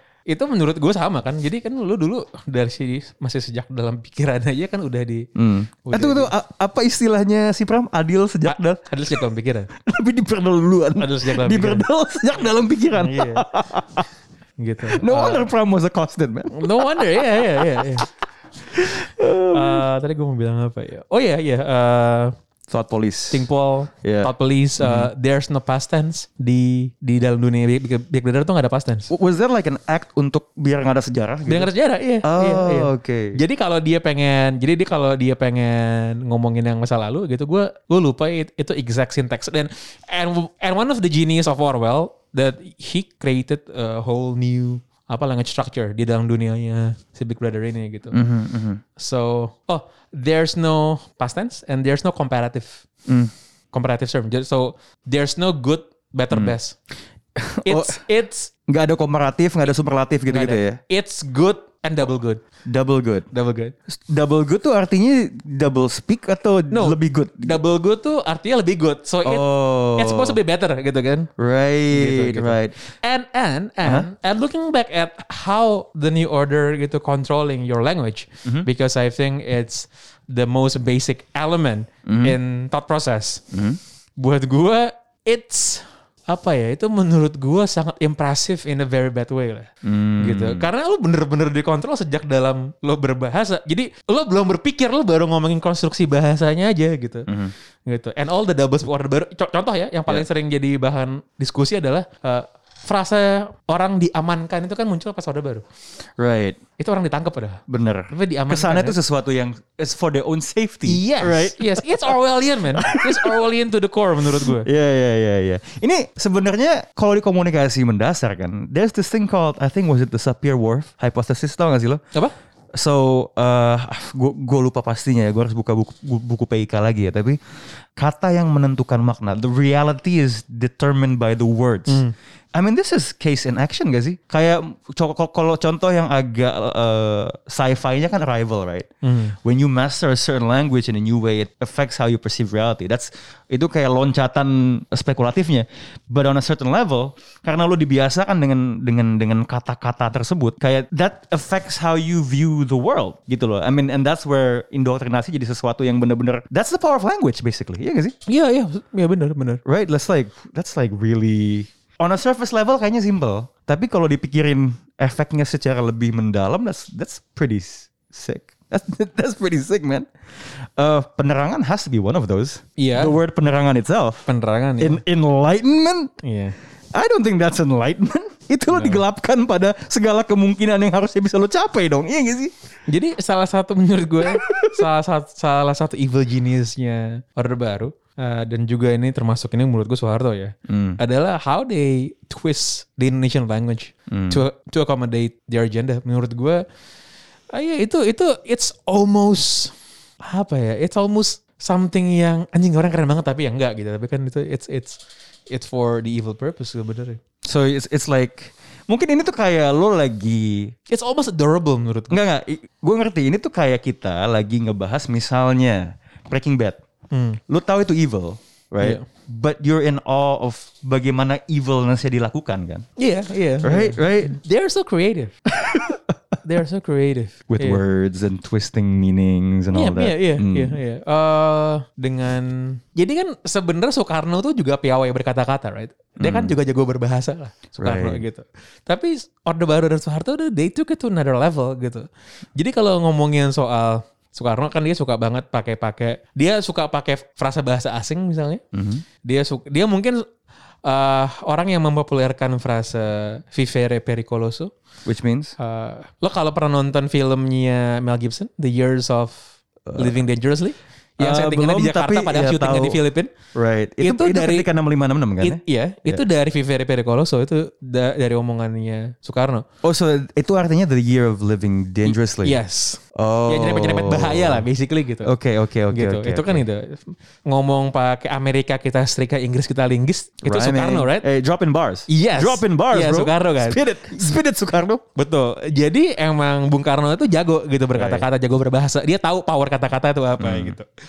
itu menurut gue sama kan. Jadi kan lu dulu dari sini masih sejak dalam pikiran aja kan udah di Hmm. Eh, Udah tunggu, tunggu. A- apa istilahnya si Pram? Adil sejak dalam ada ada sejak dalam pikiran. tapi diperdol duluan. Adil sejak dalam Diperdol sejak dalam pikiran. Iya. gitu. No wonder Pram was accosted, man. No wonder, ya, ya, ya. Ah, tadi gue mau bilang apa ya? Oh iya, iya. eh, Thought police. Think Paul, Iya. Thought Police, eh, there's no past tense di di dalam dunia Big, Big, Big Brother tuh gak ada past tense. W- Was there like an act untuk biar nggak ada sejarah? Gitu? Bilang sejarah, iya. Oh, iya, iya. oke. Jadi kalau dia pengen, jadi dia kalau dia pengen ngomongin yang masa lalu gitu, gue gue lupa it- itu exact syntax dan and and one of the genius of Orwell that he created a whole new apa language structure di dalam dunianya si Big Brother ini gitu. Mhm, mhm. So, oh, there's no past tense and there's no comparative Mm. comparative term. Just- So, there's no good, better, Mm. best. Oh. It's it's Nggak ada komparatif, nggak ada superlatif gitu-gitu ya. it's good and double good. Double good. Double good. Double good tuh artinya double speak atau No. lebih good? Double good tuh artinya lebih good. So it, Oh. it's supposed to be better gitu kan. Right, Gitu, gitu. right. And and and and looking back at how the new order gitu controlling your language because I think it's the most basic element in thought process. Buat gua it's apa ya itu menurut gua sangat impressive in a very bad way lah gitu karena lu bener-bener dikontrol sejak dalam lo berbahasa jadi lo belum berpikir lo baru ngomongin konstruksi bahasanya aja gitu gitu and all the double speak order baru co- contoh ya yang paling sering jadi bahan diskusi adalah eh, frasa orang diamankan itu kan muncul pas order baru Right. itu orang ditangkap padahal Bener. Tapi diamankan, Kesannya ya. tuh sesuatu yang it's for their own safety. yes Right. yes it's Orwellian man it's Orwellian to the core menurut gue Iya iya iya iya. Ini sebenarnya kalau di komunikasi mendasar kan, there's this thing called I think was it the Sapir-Whorf hypothesis tau gak sih lo? apa So, eh gue lupa pastinya ya, gue harus buka buku, buku PIK lagi ya. Tapi kata yang menentukan makna, the reality is determined by the words. I mean, this is case in action gak sih? Kayak co- ko- kalau contoh yang agak eh, sci-fi-nya kan Arrival, right? When you master a certain language in a new way, it affects how you perceive reality. That's itu kayak loncatan spekulatifnya. But on a certain level, karena lo dibiasakan dengan dengan dengan kata-kata tersebut, kayak that affects how you view the world gitu loh. I mean, and that's where indoktrinasi jadi sesuatu yang bener-bener that's the power of language basically. Iya gak sih? iya iya iya benar benar Right, that's like that's like really on a surface level kayaknya simple, tapi kalau dipikirin efeknya secara lebih mendalam, that's that's pretty s- sick. That's that's pretty sick, man. Uh, penerangan has to be one of those. Iya. The word penerangan itself. penerangan ya In enlightenment? iya I don't think that's enlightenment. Itu lo digelapkan pada segala kemungkinan yang harusnya bisa lo capai dong. Iya gak sih? Jadi salah satu menurut gue salah satu salah satu evil geniusnya Orde Baru eh, dan juga ini termasuk ini menurut gue Soeharto ya adalah how they twist the Indonesian language to to accommodate their agenda. Menurut gue, ah, ya, itu itu it's almost apa ya? It's almost something yang anjing orang keren banget tapi ya enggak gitu. Tapi kan itu it's it's it's for the evil purpose sebenarnya. So it's it's like mungkin ini tuh kayak lo lagi It's almost adorable menurut gue. Enggak enggak, gue ngerti ini tuh kayak kita lagi ngebahas misalnya Breaking Bad. Lu tahu itu evil, right? Hmm. Iya. But you're in awe of bagaimana evilness-nya dilakukan kan? Iya, iya. Right, right. They're so creative. They're so creative. With Yeah. words and twisting meanings and Iya, all that. iya, iya, Hmm. iya, iya. Eh, dengan jadi kan sebenarnya Soekarno tuh juga piawai berkata-kata, right? Dia kan juga jago berbahasa lah, Soekarno Hmm. Right. gitu. Tapi Orde Baru dan Soeharto tuh they took it to another level gitu. Jadi kalau ngomongin soal Soekarno kan dia suka banget pakai-pakai, dia suka pakai frasa bahasa asing misalnya. Hmm. Mm-hmm. Dia suka, dia mungkin eh, orang yang mempopulerkan frasa vivere pericoloso. Which means Uh, lo kalau pernah nonton filmnya Mel Gibson, The Years of Living Dangerously, yang uh, Eh, settingnya belum, di Jakarta tapi padahal ya syutingnya di tahu. Filipina. right. Itu, Itu itu, dari- ketika 6566 kan? It, ya? ya, itu dari Vivere Pericoloso itu da- dari omongannya Soekarno. Oh, so itu artinya the year of living dangerously. Yes. Oh. Ya nyerempet-nyerempet bahaya lah basically gitu. Oke, oke, oke, Gitu. oke. itu kan itu ngomong pakai Amerika kita setrika, Inggris kita linggis, itu Soekarno, right? Eh, drop in bars. Yes. Drop in bars, Iya, bro. Soekarno kan. Spit it. Spit it, Soekarno. Betul. Jadi emang Bung Karno itu jago gitu berkata-kata, jago berbahasa. Dia tahu power kata-kata itu apa Hmm. gitu.